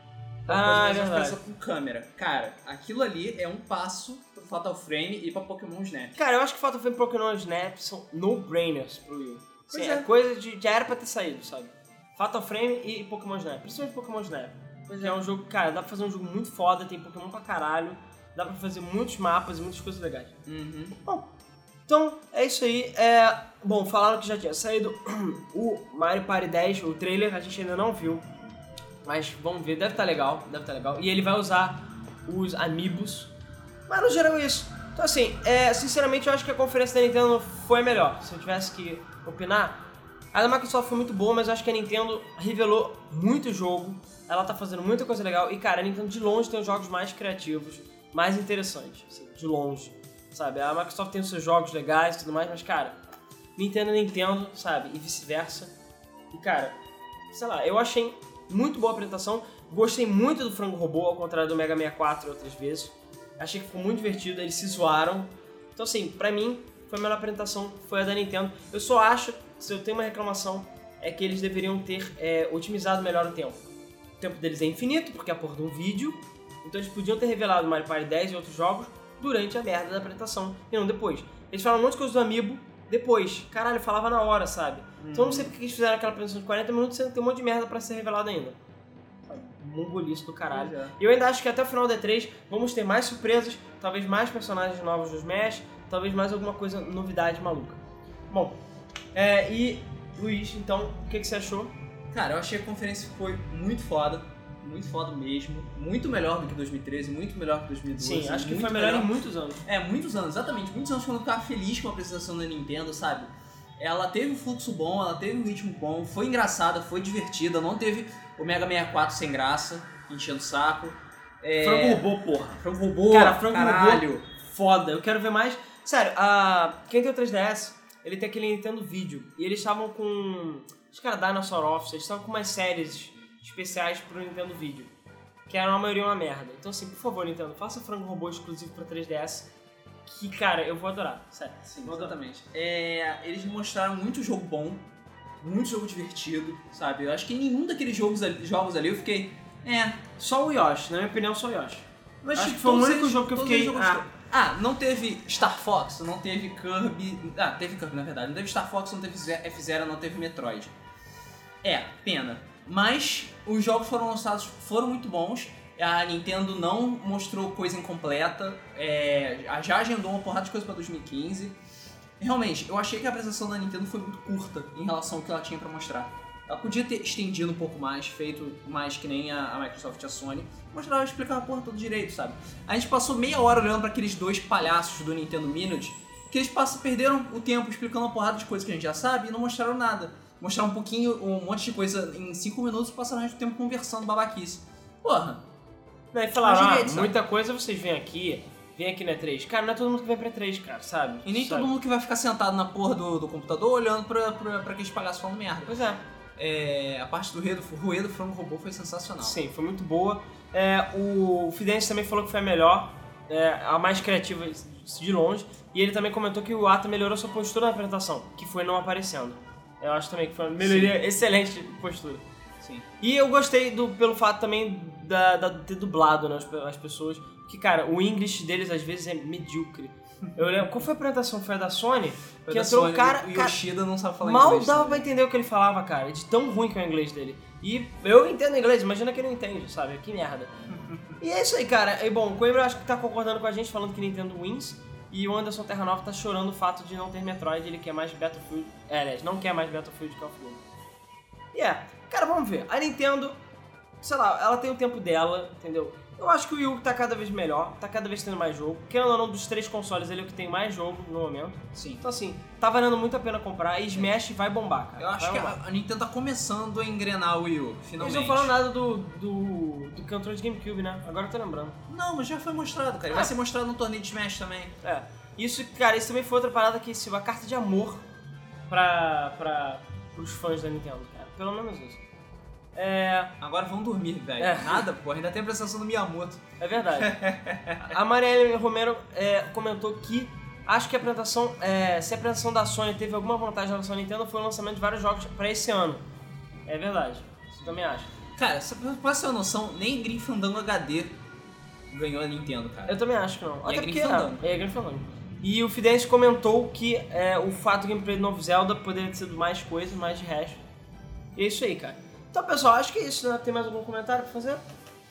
Ah, é verdade. com câmera. Cara, aquilo ali é um passo pro Fatal Frame e pra Pokémon Snap. Cara, eu acho que Fatal Frame e Pokémon Snap são no-brainers pro Wii. Sim, é. é. coisa de. Já era pra ter saído, sabe? Fatal Frame e Pokémon Snap. Principalmente Pokémon Snap. Pois É um jogo, cara, dá pra fazer um jogo muito foda, tem Pokémon pra caralho, dá pra fazer muitos mapas e muitas coisas legais. Uhum. Bom, então é isso aí. É, bom, falaram que já tinha saído o Mario Party 10, o trailer, a gente ainda não viu. Mas vamos ver, deve estar legal, deve estar legal. E ele vai usar os Amiibos. Mas no geral é isso. Então assim, é, sinceramente eu acho que a conferência da Nintendo foi a melhor. Se eu tivesse que opinar, A da Microsoft foi muito boa, mas eu acho que a Nintendo revelou muito jogo. Ela tá fazendo muita coisa legal. E, cara, a Nintendo de longe tem os jogos mais criativos, mais interessantes. Assim, de longe. Sabe? A Microsoft tem os seus jogos legais e tudo mais, mas, cara, Nintendo é Nintendo, sabe? E vice-versa. E, cara, sei lá, eu achei muito boa a apresentação. Gostei muito do Frango Robô, ao contrário do Mega 64 outras vezes. Achei que ficou muito divertido, eles se zoaram. Então, assim, pra mim, foi a melhor apresentação, foi a da Nintendo. Eu só acho, se eu tenho uma reclamação, é que eles deveriam ter é, otimizado melhor o tempo. O tempo deles é infinito, porque é a porra de um vídeo. Então eles podiam ter revelado Mario Party 10 e outros jogos durante a merda da apresentação, e não depois. Eles falam um monte de coisa do Amiibo depois. Caralho, falava na hora, sabe? Então eu não sei porque eles fizeram aquela apresentação de 40 minutos sendo que tem um monte de merda pra ser revelado ainda. Mongolice do caralho. É. E eu ainda acho que até o final da E3 vamos ter mais surpresas, talvez mais personagens novos do Smash, talvez mais alguma coisa, novidade maluca. Bom, é, e Luiz, então, o que, que você achou? Cara, eu achei a conferência foi muito foda. Muito foda mesmo. Muito melhor do que 2013, muito melhor que 2012. Sim, acho que foi melhor, em muitos anos. É, muitos anos, exatamente. Muitos anos quando eu ficava feliz com a apresentação da Nintendo, sabe? Ela teve um fluxo bom, ela teve um ritmo bom, foi engraçada, foi divertida, não teve o Mega 64 sem graça, enchendo o saco. É... Frango robô, porra. Frango robô, Cara, frango caralho. robô, foda. Eu quero ver mais. Sério, a... quem tem o 3DS, ele tem aquele Nintendo Video. E eles estavam com. Acho que era Dinosaur Office, eles estavam com umas séries especiais pro Nintendo Video. Que eram a maioria uma merda. Então, assim, por favor, Nintendo, faça frango robô exclusivo pra 3DS. Que, cara, eu vou adorar. Sério. Sim, exatamente. É, eles mostraram muito jogo bom, muito jogo divertido, sabe? Eu acho que em nenhum daqueles jogos ali, jogos ali eu fiquei. É, Só o Yoshi, na minha opinião, só o Yoshi. Mas acho tipo, que foi o único eles- jogo que eu fiquei. Ah. Ah, não teve Star Fox, não teve Kirby. Ah, teve Kirby na verdade. Não teve Star Fox, não teve Ze- F-Zero, não teve Metroid. É, pena. Mas os jogos foram lançados, foram muito bons. A Nintendo não mostrou coisa incompleta. É, já agendou uma porrada de coisa pra 2015. Realmente, eu achei que a apresentação da Nintendo foi muito curta em relação ao que ela tinha pra mostrar. Ela podia ter estendido um pouco mais, feito mais que nem a, a Microsoft e a Sony, mostrar, explicar a porra toda direito, sabe? A gente passou meia hora olhando pra aqueles dois palhaços do Nintendo Minute, que eles passam, perderam o tempo explicando uma porrada de coisas que a gente já sabe e não mostraram nada. Mostraram um pouquinho, um monte de coisa em cinco minutos e passaram o resto do tempo conversando babaquice. Porra, Daí falaram, ah, direito, muita coisa vocês vêm aqui, vem aqui na E3. Cara, não é todo mundo que vem pra E3, cara, sabe? e nem Sabe? todo mundo que vai ficar sentado na porra do, do computador olhando pra, pra, pra aqueles palhaços falando merda. Pois é. É, a parte do Ruedo, Ruedo Frango Robô foi sensacional. Sim, foi muito boa. É, o Fidense também falou que foi a melhor, é, a mais criativa de longe. E ele também comentou que o Ata melhorou sua postura na apresentação, que foi não aparecendo. Eu acho também que foi uma melhoria excelente de postura. Sim. E eu gostei do, pelo fato também da, da- de ter dublado né, as, as pessoas. Que, cara, o English deles às vezes é medíocre. Eu lembro, qual foi a apresentação? Foi a da Sony? Foi que da entrou Sony, um cara. o Yoshida não sabe falar mal inglês. dava pra entender o que ele falava, cara. De tão ruim que é o inglês dele. E eu entendo inglês, imagina que ele não entende, sabe? Que merda. e é isso aí, cara. E bom, o Coimbra acho que tá concordando com a gente, falando que Nintendo wins. E o Anderson Terra Nova tá chorando o fato de não ter Metroid, ele quer mais Battlefield. É, aliás, não quer mais Battlefield que é o filme. E é, cara, vamos ver. A Nintendo, sei lá, ela tem o tempo dela, entendeu? Eu acho que o Wii U tá cada vez melhor, tá cada vez tendo mais jogo. Querendo ou não, dos três consoles, ele é o que tem mais jogo no momento. Sim. Então, assim, tá valendo muito a pena comprar e Smash vai bombar, cara. Eu acho vai que bombar. a, Nintendo tá começando a engrenar o Wii U, Eles finalmente. não falam nada do, do, do controle de GameCube, né? Agora eu tô lembrando. Não, mas já foi mostrado, cara. Ah. Vai ser mostrado no torneio de Smash também. É. Isso, cara, isso também foi outra parada que se uma carta de amor pra, pra, pros fãs da Nintendo, cara. Pelo menos isso. É, Agora vamos dormir, velho. É. Nada, pô. Ainda tem a apresentação do Miyamoto. é verdade. a Marielle Romero é, comentou que acho que a apresentação, é, se a apresentação da Sony teve alguma vantagem em relação à Nintendo, foi o lançamento de vários jogos pra esse ano. É verdade. Isso também acho. Cara, pra você ter uma noção, nem Grim Fandango HD ganhou a Nintendo, cara. Eu também acho que não. E Até é Grim porque Fandango. é, é Grim. E o Fidense comentou que é, o fato do gameplay do novo Zelda poderia ter sido mais coisa, mais de resto. E é isso aí, cara. Então, pessoal, acho que é isso, né? Tem mais algum comentário pra fazer?